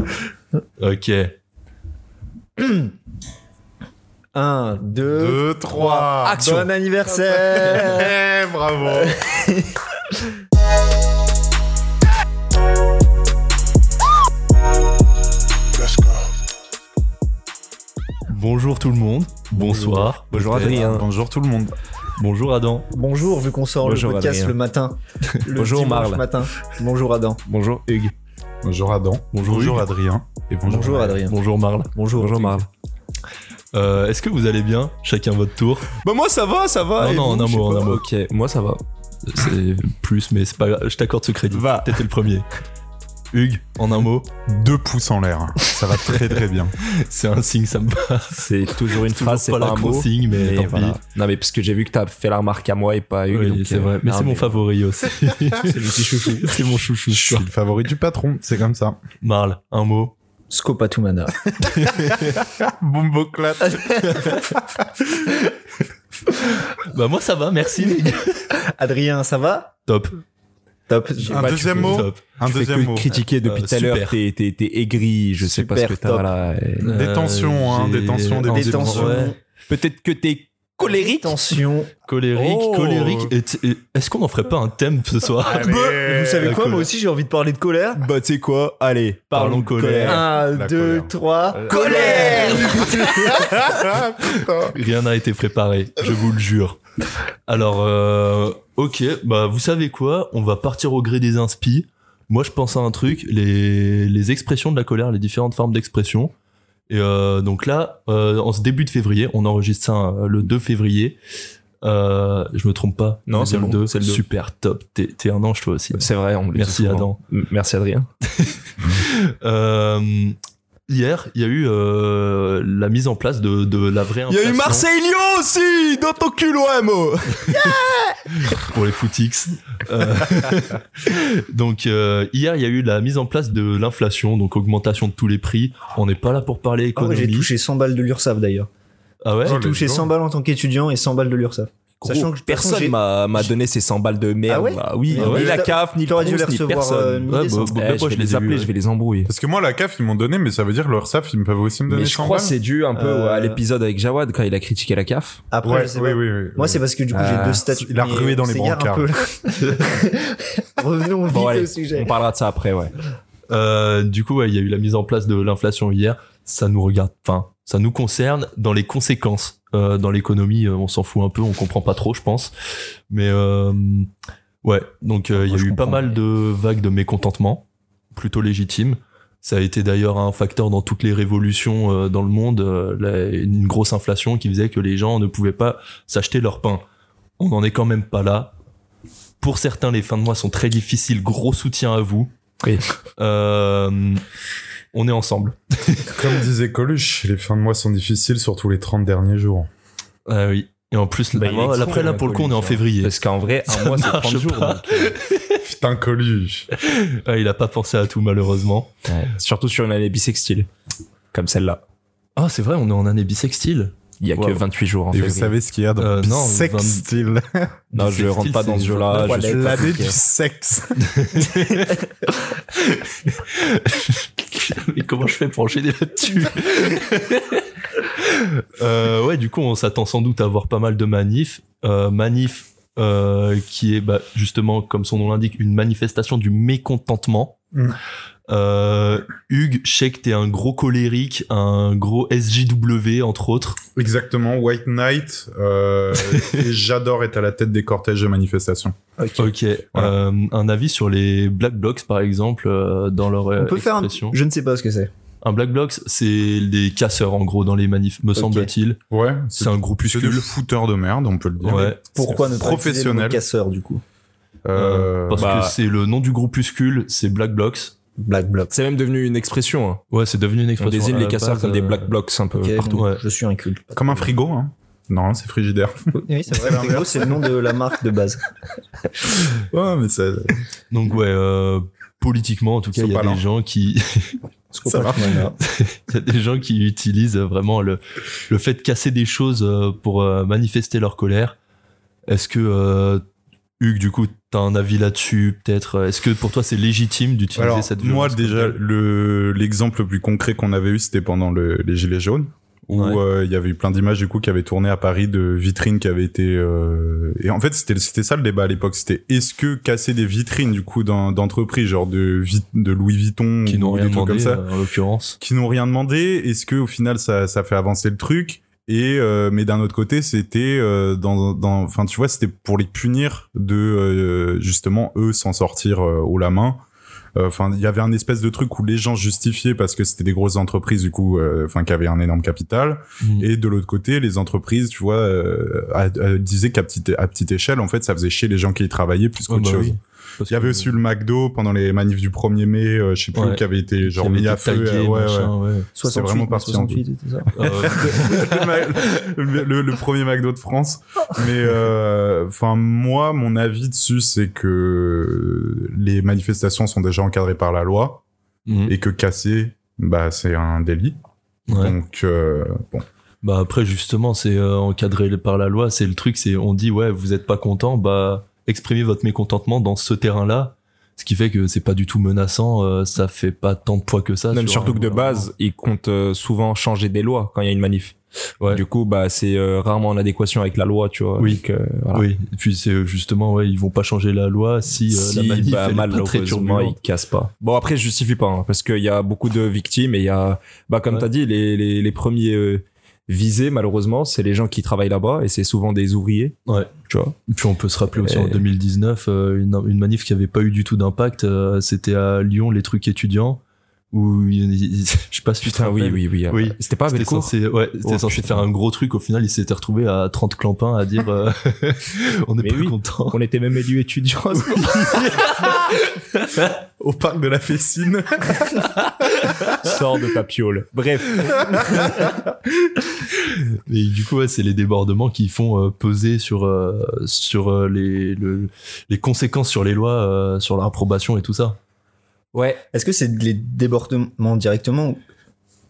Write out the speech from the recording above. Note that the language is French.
Ok. 1, 2, 2, 3. Action. bon anniversaire Eh, bravo. Bonjour tout le monde. Bonsoir. Bonjour peut-être. Adrien. Bonjour tout le monde. Bonjour Adam. Bonjour, vu qu'on sort Bonjour, le podcast Adrien. le matin. Le Bonjour, dimanche Marle. matin. Bonjour Adam. Bonjour Hugues. Bonjour Adam. Bonjour Bonjour Hugues. Adrien. Et bonjour. Bonjour Adrien. Bonjour Marle. Bonjour. Bonjour Marl. Euh, Est-ce que vous allez bien Chacun votre tour. Bah moi ça va, ça va. Non, et non, vous, en un je mot, sais en un pas. mot. Ok, moi ça va. C'est plus, mais c'est pas grave. Je t'accorde ce crédit. Va. T'étais le premier. Hugues, en un mot, Deux pouces en l'air. Ça va très très bien. c'est un signe, ça me va. C'est toujours une Toujours phrase, c'est pas pas, la un mot. consigne, mais tant pis. Non mais parce que j'ai vu que t'as fait la remarque à moi et pas à Hugues. Oui, donc, c'est euh, vrai. Mais non, c'est mon favori aussi. c'est mon chouchou. Je suis le favori du patron, c'est comme ça. Marle, un mot. Scopatumana. Bombo Ah, Bah moi ça va, merci les gars. Adrien, ça va Top. Top. Ah, Un Bah, tu deuxième fais- mot. Top. Un Tu fais deuxième que mot. critiquer depuis Euh, tout à l'heure, super. t'es t'es- t'es aigri, je sais pas ce Super que top. t'as là. et- Des tensions, hein, Euh, j'ai- des tensions, des en- Des tensions. ouais. Peut-être que t'es colérique. Tension. Colérique, Oh. colérique. Et t- et- Est-ce qu'on en ferait pas un thème ce soir Bah, vous savez Ah, la quoi, colère. moi aussi j'ai envie de parler de colère. Bah tu sais quoi, allez, Parlons colère. colère. 1, la 2, colère. 3. Ah, putain. Rien n'a été préparé, je vous le jure. Alors, euh, ok, bah vous savez quoi On va partir au gré des inspi. Moi, je pense à un truc, les, les expressions de la colère, les différentes formes d'expression. Et euh, donc là, euh, en ce début de février, on enregistre ça euh, le 2 février. Euh, je me trompe pas Non, c'est le bon, 2. c'est le 2. Super top. T'es t'es un ange toi aussi. C'est vrai, on me le dit Merci, souvent. Adam. M- Merci Adrien. Euh, hier, il y a eu euh, la mise en place de, de la vraie. Il y a eu inflation. Marseille-Lyon aussi dans ton cul OMO. pour les footix. Euh, donc euh, hier, il y a eu la mise en place de l'inflation, donc augmentation de tous les prix. On n'est pas là pour parler Ah ouais, économie. j'ai touché 100 balles de l'URSAF d'ailleurs. Ah ouais Oh, J'ai les touché gens. 100 balles en tant qu'étudiant et 100 balles de l'URSAF. Sachant que de toute façon, personne j'ai- m'a m'a donné ces 100 balles de merde. Ah ouais là. oui, Ah ouais. ni la CAF, ni le T'aurais dû Crous, les ni recevoir, personne. euh, mille Ouais, descentes. bah, bah, Eh, moi, je vais les ai appeler, vus, je vais les embrouiller. Parce que moi, la CAF, ils m'ont donné, mais ça veut dire que leur SAF, ils peuvent aussi me donner Mais je 100 crois que balles. c'est dû un peu Euh, à l'épisode avec Jawad quand il a critiqué la CAF. Après, Ouais, je sais oui, pas. oui, oui. Moi, c'est parce que du coup, Ah, j'ai deux statuts. Euh, il a mais rué dans on les s'égare un peu, là. Revenons vite Bon, allez, au sujet. on parlera de ça après, ouais. Euh, du coup, ouais, il y a eu la mise en place de l'inflation hier. Ça nous regarde, enfin, ça nous concerne dans les conséquences. Euh, dans l'économie, euh, on s'en fout un peu, on comprend pas trop, je pense. Mais euh, ouais, donc euh, il y Moi, a je eu pas comprends. mal de vagues de mécontentement, plutôt légitimes. Ça a été d'ailleurs un facteur dans toutes les révolutions euh, dans le monde, euh, la- une grosse inflation qui faisait que les gens ne pouvaient pas s'acheter leur pain. On n'en est quand même pas là. Pour certains, les fins de mois sont très difficiles. Gros soutien à vous. Oui. Euh, on est ensemble. Comme disait Coluche, les fins de mois sont difficiles, surtout les 30 derniers jours. Ah oui. Et en plus, Bah, là, il est con, après, là, le pour le coup, on est en Coluche, hein. février. Parce qu'en vrai, Ça un mois, c'est marche 30 jours. pas. donc. Putain, Coluche. Ah, il a pas pensé à tout, malheureusement. Ouais, Surtout sur une année bisextile. Comme celle-là. Ah, c'est vrai, on est en année bisextile. Il y a que Wow. 28 jours en Et vous février. savez ce qu'il y a dans Euh, non, sextile Non, je rentre pas dans ce jeu-là. je suis pas L'année cliqué. du sexe. Mais comment je fais pour enchaîner là-dessus Euh, Ouais, du coup, on s'attend sans doute à avoir pas mal de manifs. Euh, manif euh, qui est bah, justement, comme son nom l'indique, une manifestation du mécontentement. Mm. Euh, Hugues, je sais que t'es un gros colérique, un gros SJW entre autres. Exactement, White Knight. euh, et J'adore être à la tête des cortèges de manifestations. Ok. Euh, un avis sur les Black Blocs par exemple euh, dans leur euh, On peut faire un. expression. Je ne sais pas ce que c'est. Un Black Blocs, c'est des casseurs en gros dans les manifs, me semble-t-il. Ouais, C'est un c'est des groupuscule. fouteurs de merde, on peut le dire. Ouais. Pourquoi ne pas utiliser le mot professionnel. casseur du coup Euh, parce bah- que c'est le nom du groupuscule, c'est Black Blocks. Black Bloc. C'est même devenu une expression. hein. Ouais, c'est devenu une On expression. désigne à les la casseurs base, comme des euh, black blocks un peu Ok, partout. donc, ouais. Je suis inculte. Comme un frigo, hein. Non, c'est frigidaire. Oui, c'est vrai. frigo, c'est le nom de la marque de base. ouais, mais ça, Donc ouais, euh, politiquement en tout cas, Ils sont il y a pas des lents. gens qui, Ça va. Scopatumana. il y a des gens qui utilisent vraiment le le fait de casser des choses euh, pour euh, manifester leur colère. Est-ce que euh, Hugues, du coup, t'as un avis là-dessus, peut-être euh, Est-ce que pour toi c'est légitime d'utiliser Alors, cette moi violence comme déjà, telle le l'exemple le plus concret qu'on avait eu, c'était pendant le- les Gilets jaunes, où euh, il Ouais. y avait eu plein d'images du coup qui avaient tourné à Paris de vitrines qui avaient été... euh, Et en fait, c'était c'était ça le débat à l'époque, c'était est-ce que casser des vitrines du coup d'un- d'entreprises, genre de, vit- de Louis Vuitton qui n'ont ou rien des trucs demandé, comme ça, euh, en l'occurrence. qui n'ont rien demandé. Est-ce que au final ça, ça fait avancer le truc Et euh, mais d'un autre côté, c'était euh, dans dans enfin tu vois, c'était pour les punir de euh, justement eux s'en sortir euh, haut la main. Euh, Enfin, il y avait un espèce de truc où les gens justifiaient parce que c'était des grosses entreprises du coup, euh, enfin qui avaient un énorme capital. Mm. Et de l'autre côté, les entreprises, tu vois, euh, à- à- disaient qu'à petite à petite échelle, en fait, ça faisait chier les gens qui y travaillaient plus Ouais, qu'autre bah chose. oui. Parce Il y avait que- aussi le McDo pendant les manifs du 1er mai, euh, je sais plus, Ouais. qui avait été qui genre avait mis été à feu. tagué, euh, ouais, ouais. machin, ouais. 68, vraiment mais parti en 68, c'est ça Euh, le, ma- le- le- le premier McDo de France. Mais euh, enfin, moi, mon avis dessus, c'est que les manifestations sont déjà encadrées par la loi mm. et que casser, bah, c'est un délit. Ouais. Donc, euh, bon. Bah après justement c'est euh, encadré par la loi, c'est le truc, c'est on dit ouais vous êtes pas content, bah exprimez votre mécontentement dans ce terrain-là, ce qui fait que c'est pas du tout menaçant, euh, ça fait pas tant de poids que ça. Même sur surtout un que de gouvernement. base, ils comptent euh, souvent changer des lois quand il y a une manif. Ouais. Du coup, bah, c'est euh, rarement en adéquation avec la loi, tu vois. Oui. Donc, euh, voilà. Oui, et puis c'est euh, justement ouais ils vont pas changer la loi si, euh, Si, la manif bah, elle est pas très malheureusement, ils turbulente. cassent pas. Bon, après, je justifie pas, hein, parce qu'il y a beaucoup de victimes et il y a, bah, comme Ouais. t'as dit, les, les, les premiers euh, visés, malheureusement, c'est les gens qui travaillent là-bas et c'est souvent des ouvriers. Ouais. Tu vois. Puis on peut se rappeler aussi en Et- 2019 euh, une, une manif qui avait pas eu du tout d'impact, euh, c'était à Lyon les trucs étudiants où il- il- je sais pas si tu te Putain, oui, rappelles. oui, oui. Oui. C'était pas C'était avec censé, ouais, c'était Ah, Oh, censé putain. faire un gros truc. Au final, il s'était retrouvé à 30 clampins à dire euh, on n'est Mais pas oui. content. On était même élus étudiants. Au parc de la Fessine. Sors de ta piole. Bref. Et du coup, ouais, c'est les débordements qui font euh, peser sur, euh, sur euh, les, le- les conséquences sur les lois, euh, sur leur approbation et tout ça. Ouais. Est-ce que c'est les débordements directement ou-